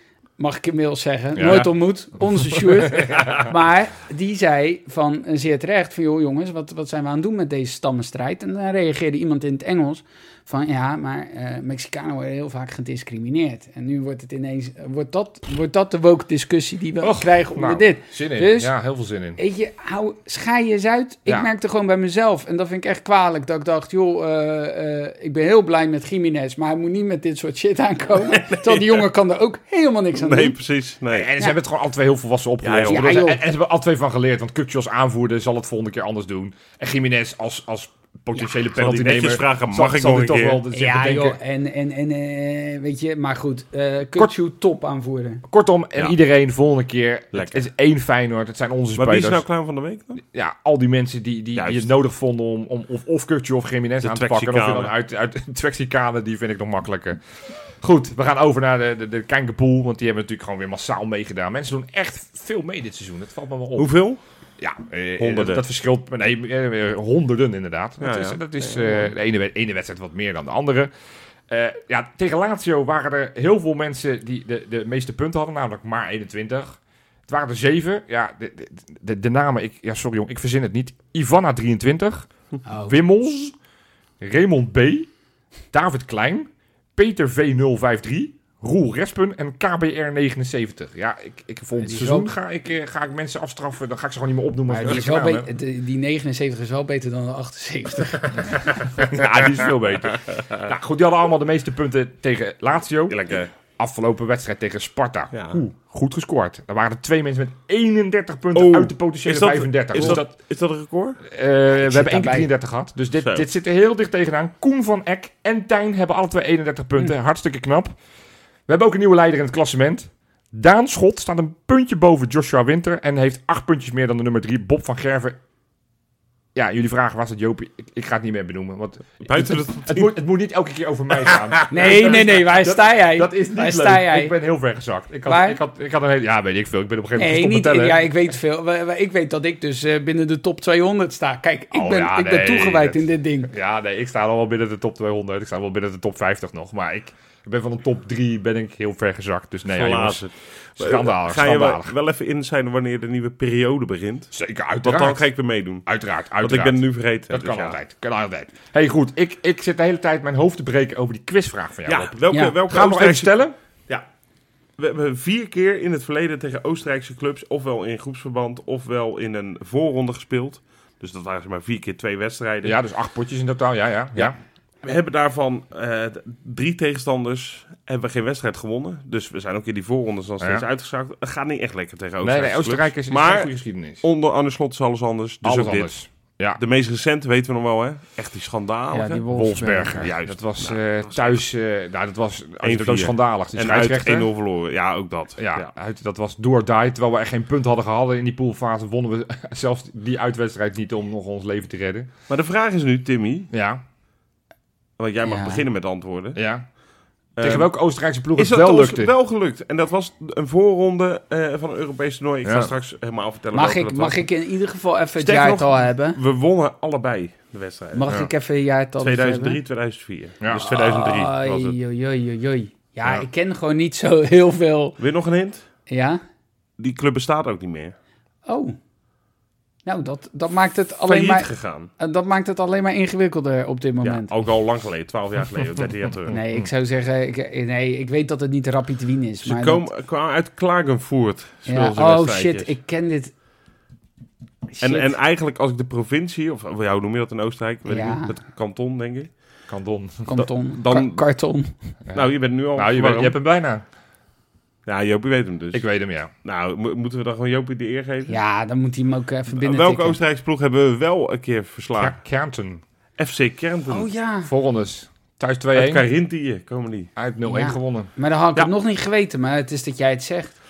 Mag ik inmiddels zeggen. Oh, Ja. Nooit ontmoet. Onze Sjoerd. Maar die zei van eh, zeer terecht van... joh jongens, wat, wat zijn we aan het doen met deze stammenstrijd? En dan reageerde iemand in het Engels van... ja, maar eh, Mexicanen worden heel vaak gediscrimineerd. En nu wordt het ineens... wordt, dat, wordt dat de woke discussie die we Och, krijgen onder nou, dit? Zin in. Dus- ja, heel veel zin in. Weet je, hou, schei je eens uit. Ik Ja. merkte gewoon bij mezelf, en dat vind ik echt kwalijk, dat ik dacht, joh, eh, eh, ik ben heel blij met Jiménez, maar hij moet niet met dit soort shit aankomen. Terwijl die jongen kan er ook helemaal niks aan Nee, doen. precies. En Nee. ze hebben het gewoon al twee heel volwassen opgelost. joh. Ik bedoel, Ja, joh. En, en ze hebben al twee van geleerd. Want Kukje als aanvoerder zal het volgende keer anders doen. En Jiménez als, als potentiële Zal die netjes penaltynemer... vragen, zal- mag ik zal nog die een toch keer? wel zich Ja, bedenken. joh, en, en, en eh, weet je, maar goed, eh Kutsu top aanvoeren. Kortom, en Ja. iedereen volgende keer. Lekker. Het is één Feyenoord. Het zijn onze Maar wie spelers. is nou klaar van de week dan? ja, al die mensen die, die, die Juist. het nodig vonden om, om of, of Kukje of Jiménez De aan te pakken. Of je dan Twexicanen. uit, uit Twexicanen, die vind ik nog makkelijker. Goed, we gaan over naar de, de, de Kankerpool, want die hebben natuurlijk gewoon weer massaal meegedaan. Mensen doen echt veel mee dit seizoen, dat valt me wel op. Hoeveel? Ja, eh, Honderden. Dat, dat verschilt, nee, eh, eh, honderden inderdaad. Ja, dat is, ja. dat is eh, de ene, wed- ene wedstrijd wat meer dan de andere. Eh, ja, tegen Lazio waren er heel veel mensen die de, de meeste punten hadden, namelijk maar 21. Het waren er zeven. Ja, de, de, de, de namen, ik, ja, sorry jong, ik verzin het niet. Ivana 23, Oh. Wimmels, Raymond B, David Klein, Peter V053, Roel Respen en KBR79. Ja, ik, ik vond het Die seizoen is ga ik, eh, ga ik mensen afstraffen, dan ga ik ze gewoon niet meer opnoemen. Maar als die, is ik wel naam heb. be- de- die 79 is wel beter dan de 78. Ja, die is veel beter. nou, goed, die hadden allemaal de meeste punten tegen Lazio. Lekker. Afgelopen wedstrijd tegen Sparta. Ja. Oeh, goed gescoord. Daar waren er twee mensen met 31 punten Oh, uit de potentiële is dat- 35. Is Dus dat, is dat een record? eh, we hebben één keer daarbij. 33 gehad. Dus dit, Zo. dit zit er heel dicht tegenaan. Koen van Eck en Tijn hebben alle twee 31 punten. Mm. Hartstikke knap. We hebben ook een nieuwe leider in het klassement. Daan Schot staat een puntje boven Joshua Winter. En heeft acht puntjes meer dan de nummer drie, Bob van Gerven. Ja, jullie vragen was het Jopie. Ik, ik ga het niet meer benoemen. Want Buiten het, de het moet, het moet niet elke keer over mij gaan. Nee, nee, nee. Waar sta jij? Dat is niet Waar leuk. sta jij? Ik ben heel ver gezakt. Ik had, Waar? ik had, ik had een hele... Ja, weet ik veel. Ik ben op een gegeven Nee, moment niet, gestopt met ja, tellen. ik weet veel. We- we- Ik weet dat ik dus eh, binnen de top 200 sta. Kijk, ik Oh, ben, ja, ik ben nee, toegewijd dat- in dit ding. Ja, nee, ik sta al wel binnen de top 200. Ik sta wel binnen de top 50 nog. Maar ik, ik ben van de top 3 ben ik heel ver gezakt. Dus nee, ja, jongens, Glazen. schandalig, Ga je wel, schandalig. wel even in zijn wanneer de nieuwe periode begint? Zeker, Want uiteraard. dan ga ik weer meedoen. Uiteraard, Want uiteraard. ik ben het nu vergeten. Dat dus kan ja. altijd, kan altijd. hey, goed, ik, ik zit de hele tijd mijn hoofd te breken over die quizvraag van jou. Ja, Rob. welke, Ja. welke Gaan we nog even Oostenrijkse- stellen? We hebben vier keer in het verleden tegen Oostenrijkse clubs, ofwel in groepsverband, ofwel in een voorronde gespeeld. Dus dat waren zeg maar vier keer twee wedstrijden. Ja, dus acht potjes in totaal, ja, ja. ja. We hebben daarvan eh, d- drie tegenstanders, hebben we geen wedstrijd gewonnen. Dus we zijn ook in die voorrondes dan steeds Ja. uitgeschakeld. Het gaat niet echt lekker tegen nee, Oostenrijkse nee, Oostenrijk is clubs. is geen Maar goede geschiedenis. onder Arne Slot is alles anders. Dus Alles ook dit. anders. Ja. De meest recente weten we nog wel, hè? Echt die schandalen. Wolfsberger, juist. Dat was eh, thuis, eh, nou, dat was dat was schandalig. Die en uit 1-0 scheidsrechter. verloren. Ja, ook dat. Ja, Ja. Uit, dat was door die. Terwijl we echt geen punt hadden gehad in die poolfase, wonnen we zelfs die uitwedstrijd niet om nog ons leven te redden. Maar de vraag is nu, Timmy, Ja, want jij mag Ja. beginnen met antwoorden. ja. Ehm, Tegen welke Oostenrijkse ploeg is het dat wel ons lukte? wel gelukt. En dat was een voorronde eh, van een Europees toernooi. Ik ga Ja. straks helemaal vertellen Mag welke ik, dat mag was. ik in ieder geval even het Sterker nog- jaartal hebben? We wonnen allebei de wedstrijd. Mag Ja. ik even een jaartal 2003, 2004. Ja. Dus 2003 was het. het. Ja, Ja. ik ken gewoon niet zo heel veel. Weer nog een hint? Ja? Die club bestaat ook niet meer. Oh. Nou, dat, dat, maakt het alleen Alleen maar, gegaan. eh, dat maakt het alleen maar ingewikkelder op dit Ja, moment. ook al lang geleden. 12 jaar geleden, 13 jaar terug. Nee, ik zou zeggen... Ik, nee, ik weet dat het niet Rapid Wien is. Ze maar komen- dat- kwamen uit Klagenvoort. ja, speelden ze Oh wedstrijdjes. shit, ik ken dit... Shit. En, en eigenlijk als ik de provincie, of hoe noem je dat in Oostenrijk? Weet Ja. ik niet, het kanton, denk ik. Kandon. Oh, Kanton. dan- Ka- karton. Ja. Nou, je bent nu al... Nou, je, weet- warm. je hebt hem bijna. Ja, Jopie weet hem dus. Ik weet hem, ja. Nou, mo- moeten we dan gewoon Jopie de eer geven? Ja, dan moet hij hem ook even binnen Welke tikken. Oostenrijkse ploeg hebben we wel een keer ja. verslagen? Kärnten. FC Kärnten. Oh ja. Voorrondes. Thuis 2-1. Uit Uit, Carinthië komen die. 0-1 Ja. gewonnen. Maar dan had ik Ja. het nog niet geweten, maar het is dat jij het zegt.